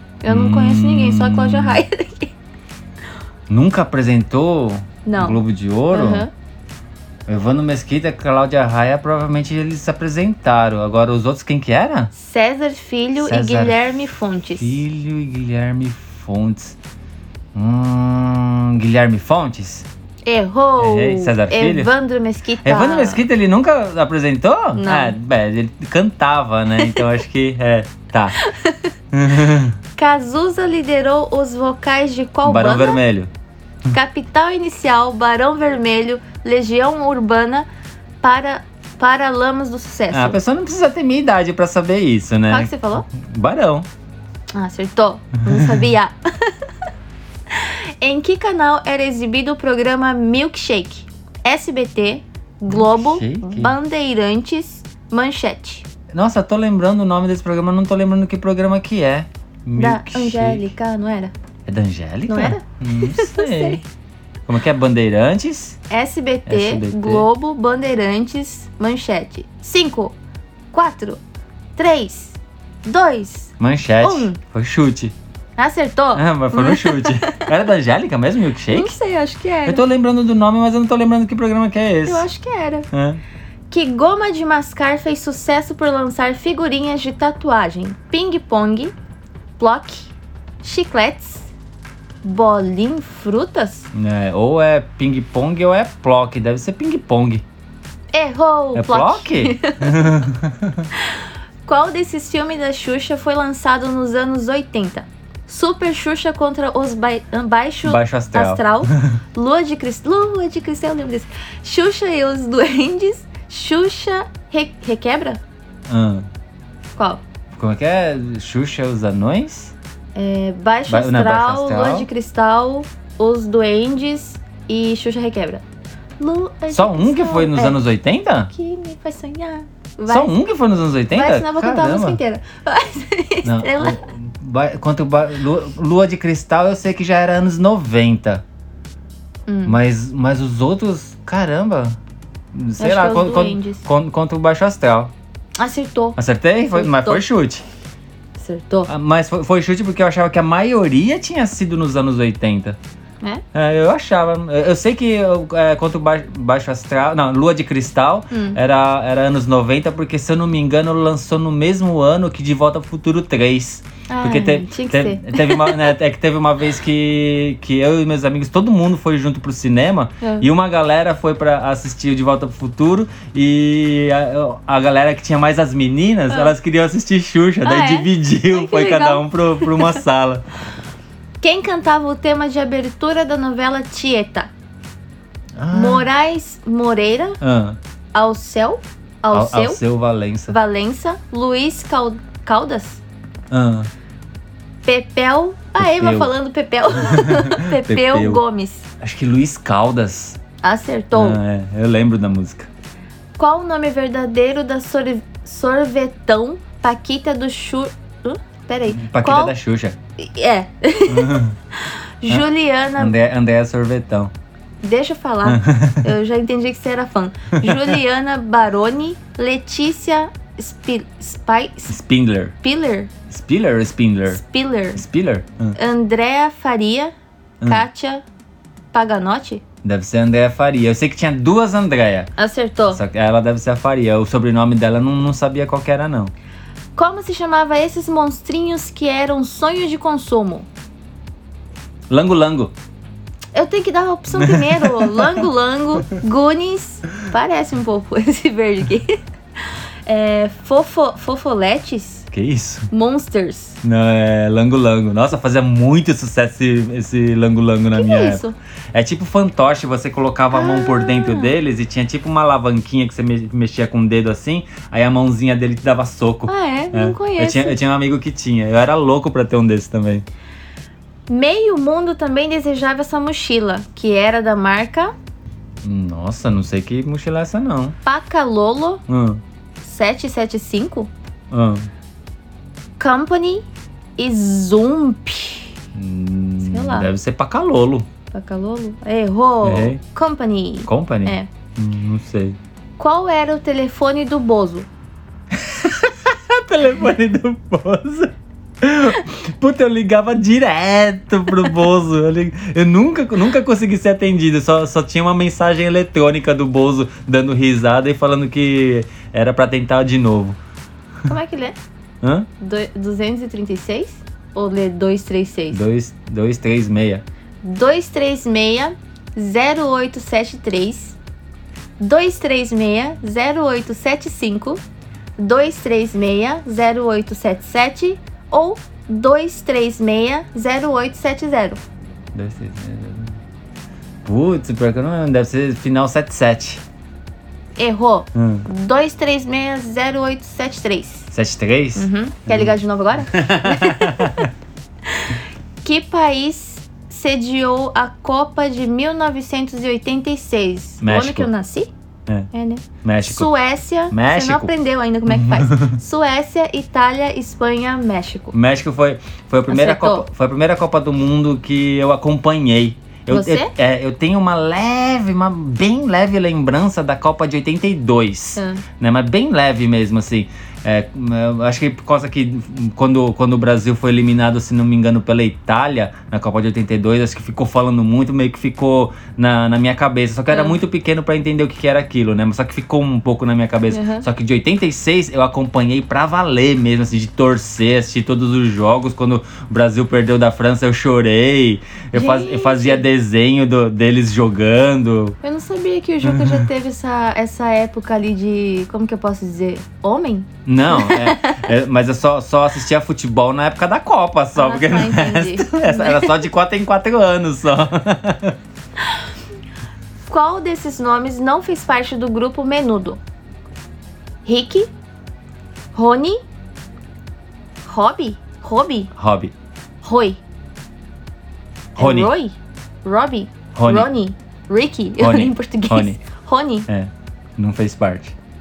Eu não Hum. conheço ninguém, só a Cláudia Raia. Nunca apresentou o Não. Globo de Ouro? Aham. Evandro Mesquita e Cláudia Raia, provavelmente eles se apresentaram. Agora, os outros, quem que era? César Filho César e Guilherme Fontes. Filho e Guilherme Fontes. Hum, Guilherme Fontes? Errou! Errei, É, César Filho? Evandro Mesquita. Evandro Mesquita, ele nunca apresentou? Tá. Não. Ah, bem, ele cantava, né? Então acho que é. Tá. Cazuza liderou os vocais de qual Barão banda? Vermelho. Capital Inicial, Barão Vermelho, Legião Urbana, para, para Lamas do Sucesso. Ah, a pessoa não precisa ter minha idade pra saber isso, né? Qual que você falou? Barão. Ah, acertou. Eu Não sabia. em que canal era exibido o programa Milkshake? SBT, Globo, Milkshake? Bandeirantes, Manchete. Nossa, tô lembrando o nome desse programa, não tô lembrando que programa que é. Da Milkshake. Angélica, não era? É da Angélica? Não era? Não sei. sei. Como que é? Bandeirantes? SBT, SBT. Globo, Bandeirantes, Manchete. 5, 4, 3, 2, Manchete. Um. Foi chute. acertou? Ah, mas foi no chute. Era da Angélica mesmo, Não Milkshake? sei, acho que era. Eu tô lembrando do nome, mas eu não tô lembrando que programa que é esse. Ah, Eu acho que era. Hã? Que goma de mascar fez sucesso por lançar figurinhas de tatuagem? Ping-pong, block, chicletes, bolim, frutas? É, ou é ping-pong ou é plock. Deve ser ping-pong. Errou! É Plock. plock? Qual desses filmes da Xuxa foi lançado nos anos 80? Super Xuxa contra os bai... Baixo Baixo astral. Astral, Lua de Cristal, Lua de Cristal, eu lembro desse. Xuxa e os Duendes, Xuxa Re- Requebra? Hã. Qual? Ah, Como é que é? Xuxa e os anões? É Baixo, Ba- Astral, não, Baixo Astral. Lua de Cristal, Os Duendes e Xuxa Requebra. Lua de Só um que Cristal, foi nos é, anos 80? Que me faz sonhar. Vai, Só um que foi nos anos 80? Vai, senão eu vou cantar a música inteira. Não, Estrela. o- ba- quanto ba- lua, Lua de Cristal eu sei que já era anos 90. Hum. Mas, mas os outros, caramba. Sei Acho lá, que é os quanto, quanto, duendes. quanto- quanto o Baixo Astral. Acertou. Acertei? Foi- mas Acertou. foi chute. Acertou. Ah, Mas foi, foi chute porque eu achava que a maioria tinha sido nos anos 80. É? eu achava. Eu eu sei que eu, é, quanto ba- Baixo Astral. Não, Lua de Cristal Hum. era, era anos 90, porque se eu não me engano, lançou no mesmo ano que De Volta ao Futuro 3. Porque Ai, te- tinha que te- ser. teve uma, né, é que teve uma vez que, que eu e meus amigos, todo mundo foi junto pro cinema É. e uma galera foi pra assistir o De Volta pro Futuro e a, a galera que tinha mais as meninas, elas queriam assistir Xuxa, daí Ah, é? dividiu, Ai, que foi cada legal. um pro- pra uma sala. Quem cantava o tema de abertura da novela Tieta? Ah, Moraes Moreira, ah, Alceu, Al- Alceu, Alceu Valença. Valença, Luiz Cal- Caldas, Ah, Pepeu. A Eva Pepeu. falando Pepeu. Pepeu, Pepeu. Gomes. acho que Luiz Caldas. Acertou. Ah, é, eu lembro da música. Qual o nome verdadeiro da sor- sorvetão Paquita do Chur. Hã? Peraí. Paquita Qual? da Xuxa. É. Juliana. André, Andréa Sorvetão. Deixa eu falar. eu já entendi que você era fã. Juliana Baroni, Letícia Spi Spy Spindler. Spiller? Spiller ou Spindler? Spiller. Spiller? Ah, Andréa Faria, Hum. Kátia Paganotti. Deve ser Andréa Faria. Eu sei que tinha duas Andréa. Acertou. Só que ela deve ser a Faria. O sobrenome dela eu não, não sabia qual que era, não. Como se chamava esses monstrinhos que eram sonhos de consumo? Lango Lango. Eu tenho que dar a opção primeiro. Lango Lango, Goonies. Parece um pouco esse verde aqui. É, fofo, fofoletes, Que isso? Monsters. Não, é Lango Lango. Nossa, fazia muito sucesso esse, esse Lango Lango na O que minha é época. isso? É tipo fantoche, você colocava a mão por Ah. dentro deles e tinha tipo uma alavanquinha que você me- mexia com o dedo assim, aí a mãozinha dele te dava soco. Ah, é? É. Não Eu conheço. tinha, eu tinha um amigo que tinha. Eu era louco pra ter um desse também. Meio mundo também desejava essa mochila, que era da marca Nossa, não sei que mochila é essa não. Pacalolo Hum, 775 hum. Company e Zump. Hum, Sei lá. Deve ser Pacalolo Pacalolo? Errou. Errei. Company. Company? É. Hum, não sei. Qual era o telefone do Bozo? telefone do Bozo. Puta, eu ligava direto pro Bozo. Eu, lig- eu nunca, nunca consegui ser atendido. Só, só tinha uma mensagem eletrônica do Bozo dando risada e falando que era pra tentar de novo. Como é que lê? Hã? Do- 236? Ou lê 236? Dois, dois, três, meia. 236 0873 236 0875 236 0877 ou 236 0870. Dois, três, meia. dois, meia. Putz, pior que eu não lembro. Deve ser final 77. Errou. Hum. 236 0873. 73? Uhum. Quer ligar de novo agora? que país sediou a Copa de 1986? O ano México. que eu nasci? É. é né? México. Suécia. Você México. não aprendeu ainda como é que faz. Suécia, Itália, Espanha, México. O México foi, foi, a primeira Acertou. Copa, foi a primeira Copa do Mundo que eu acompanhei. Eu, Você? Eu, é, eu tenho uma leve, uma bem leve lembrança da Copa de 82, Ah, né? Mas bem leve mesmo, assim. É, eu acho que por causa que quando, quando o Brasil foi eliminado, se não me engano, pela Itália na Copa de 82, acho que ficou falando muito, meio que ficou na, na minha cabeça. Só que eu era Ah. muito pequeno pra entender o que, que era aquilo, né? Mas só que ficou um pouco na minha cabeça. Uhum. Só que de 86 eu acompanhei pra valer mesmo, assim, de torcer, assistir todos os jogos. Quando o Brasil perdeu da França, eu chorei. Eu, faz- eu Gente. fazia desenho do- deles jogando. Eu não sabia que o Juca já teve essa, essa época ali de. Como que eu posso dizer? Homem? Não, é- é, mas eu só, só assistia futebol na época da Copa, só. Ah, porque tá, não- entendi. essa era só de 4 em 4 anos só. Qual desses nomes não fez parte do grupo Menudo? Rick? Rony? Robbie? Robbie? Hobby. Roy? É Rony. Roy? Robbie? Rony. Ronnie? Ricky? Eu Rony. li em português. Rony. Rony. É, não fez parte.